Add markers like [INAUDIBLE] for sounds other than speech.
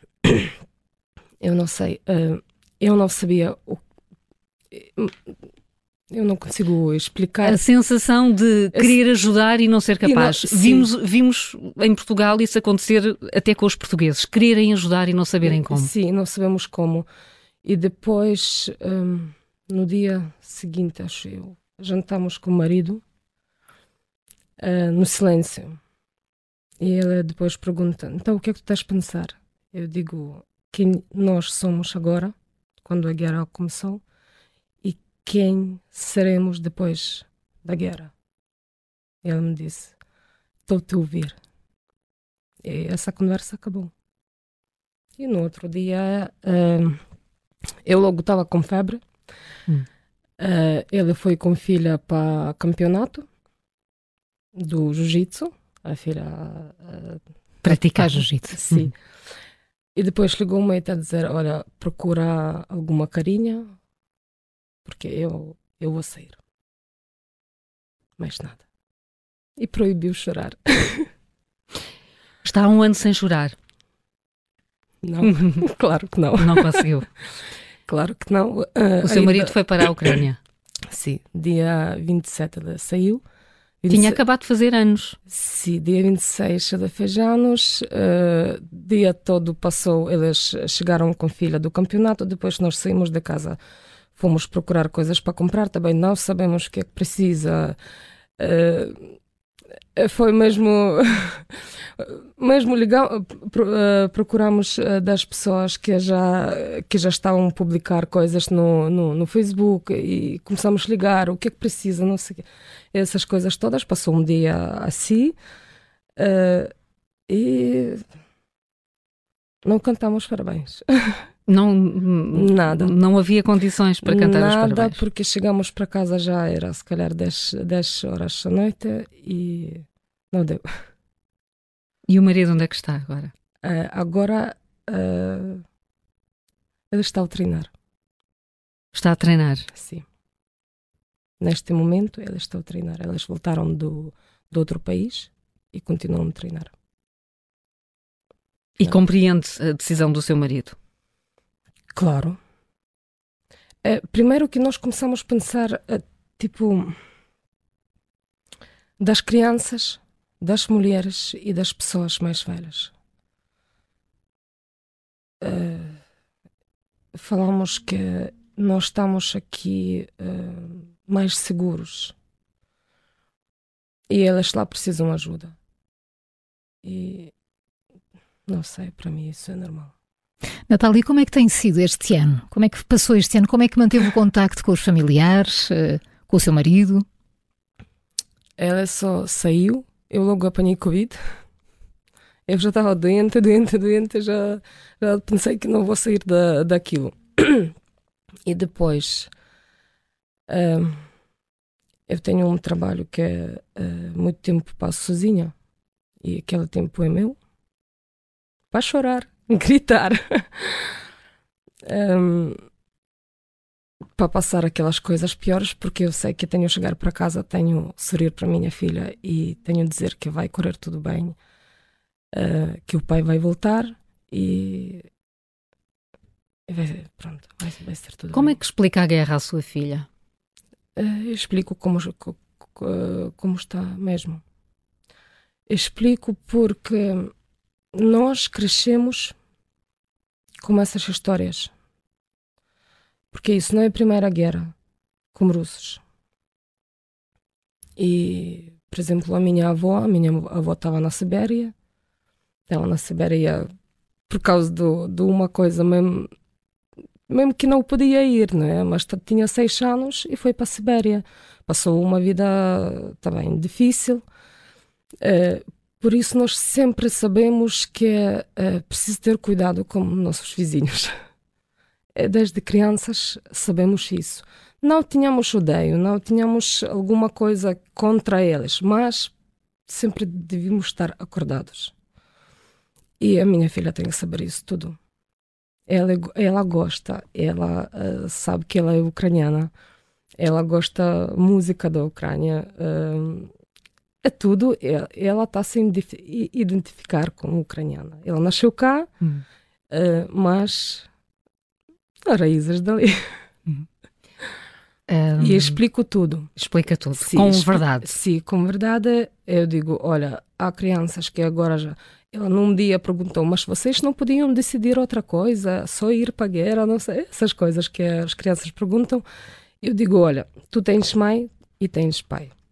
Eu não sei. Uh, eu não sabia. O... Eu não consigo explicar. A sensação de querer ajudar e não ser capaz. Não, vimos, vimos em Portugal isso acontecer até com os portugueses. Quererem ajudar e não saberem como. Sim, não sabemos como. E depois, um, no dia seguinte, acho eu, jantamos com o marido uh, no silêncio. E ele depois pergunta: Então, o que é que tu estás a pensar? Eu digo: Quem nós somos agora, quando a guerra começou, e quem seremos depois da guerra. Ele me disse: Estou-te a ouvir. E essa conversa acabou. E no outro dia. Uh, eu logo estava com febre. Hum. Uh, ele foi com filha para campeonato do jiu-jitsu. A filha. Uh, Praticar [LAUGHS] jiu-jitsu. Sim. Hum. E depois ligou-me a dizer: Olha, procura alguma carinha, porque eu, eu vou sair. Mais nada. E proibiu chorar. [LAUGHS] Está há um ano sem chorar. Não, [LAUGHS] claro que não. Não conseguiu. [LAUGHS] claro que não. Uh, o seu marido foi para a Ucrânia? Sim, dia 27 ele saiu. 26... Tinha acabado de fazer anos. Sim, dia 26 ele fez anos. Uh, dia todo passou, eles chegaram com filha do campeonato. Depois nós saímos da casa, fomos procurar coisas para comprar. Também não sabemos o que é que precisa. Uh, foi mesmo [LAUGHS] mesmo legal. Eh, procuramos eh, das pessoas que já que já estão a publicar coisas no, no, no, Facebook e começamos a ligar o que é que precisa não sei essas coisas todas passou um dia assim uh, e não cantamos parabéns [LAUGHS] Não, nada. Não havia condições para cantar nada, os parabéns. Nada, porque chegamos para casa já era se calhar 10, 10 horas da noite e não deu. E o marido onde é que está agora? Uh, agora uh, ele está a treinar. Está a treinar? Sim. Neste momento ele está a treinar. Eles voltaram do, do outro país e continuam a treinar. E compreende a decisão do seu marido? Claro. É, primeiro que nós começamos a pensar, é, tipo, das crianças, das mulheres e das pessoas mais velhas. É, falamos que nós estamos aqui mais seguros e elas lá precisam ajuda. E não sei, para mim isso é normal. Natália, como é que tem sido este ano? Como é que passou este ano? Como é que manteve o contacto com os familiares, eh, com o seu marido? Ela só saiu, eu logo apanhei Covid. Eu já estava doente, doente, doente, já, já pensei que não vou sair da, daquilo. E depois, eu tenho um trabalho que é uh, muito tempo passo sozinha e aquele tempo é meu para chorar, [LAUGHS] gritar, um, para passar aquelas coisas piores, porque eu sei que tenho chegar para casa, tenho sorrir para minha filha e tenho dizer que vai correr tudo bem, uh, que o pai vai voltar e vai, pronto, vai, vai ser tudo Como bem. é que explica a guerra à sua filha? Uh, eu explico como, como está mesmo. Eu explico porque nós crescemos com essas histórias. Porque isso não é a Primeira Guerra, como russos. E, por exemplo, a minha avó, a minha avó estava na Sibéria, estava na Sibéria por causa de, de uma coisa mesmo, mesmo que não podia ir, não é? Mas tinha seis anos e foi para a Sibéria. Passou uma vida também difícil. Uh, por isso, nós sempre sabemos que é, é preciso ter cuidado com nossos vizinhos. [LAUGHS] É, desde crianças sabemos isso. Não tínhamos odeio, não tínhamos alguma coisa contra eles, mas sempre devíamos estar acordados. E a minha filha tem que saber isso tudo. Ela, ela gosta, ela uh, sabe que ela é ucraniana, ela gosta música da Ucrânia. Uh, é tudo, ela está se identificar como ucraniana. Ela nasceu cá, hum. uh, mas as raízes dali. Hum. Um, [LAUGHS] e explico tudo. Explica tudo, sim, com verdade. Sim, com verdade. Eu digo, olha, há crianças que agora já... Ela num dia perguntou, mas vocês não podiam decidir outra coisa? Só ir para a guerra? Não sei, essas coisas que as crianças perguntam. Eu digo, olha, tu tens mãe e tens pai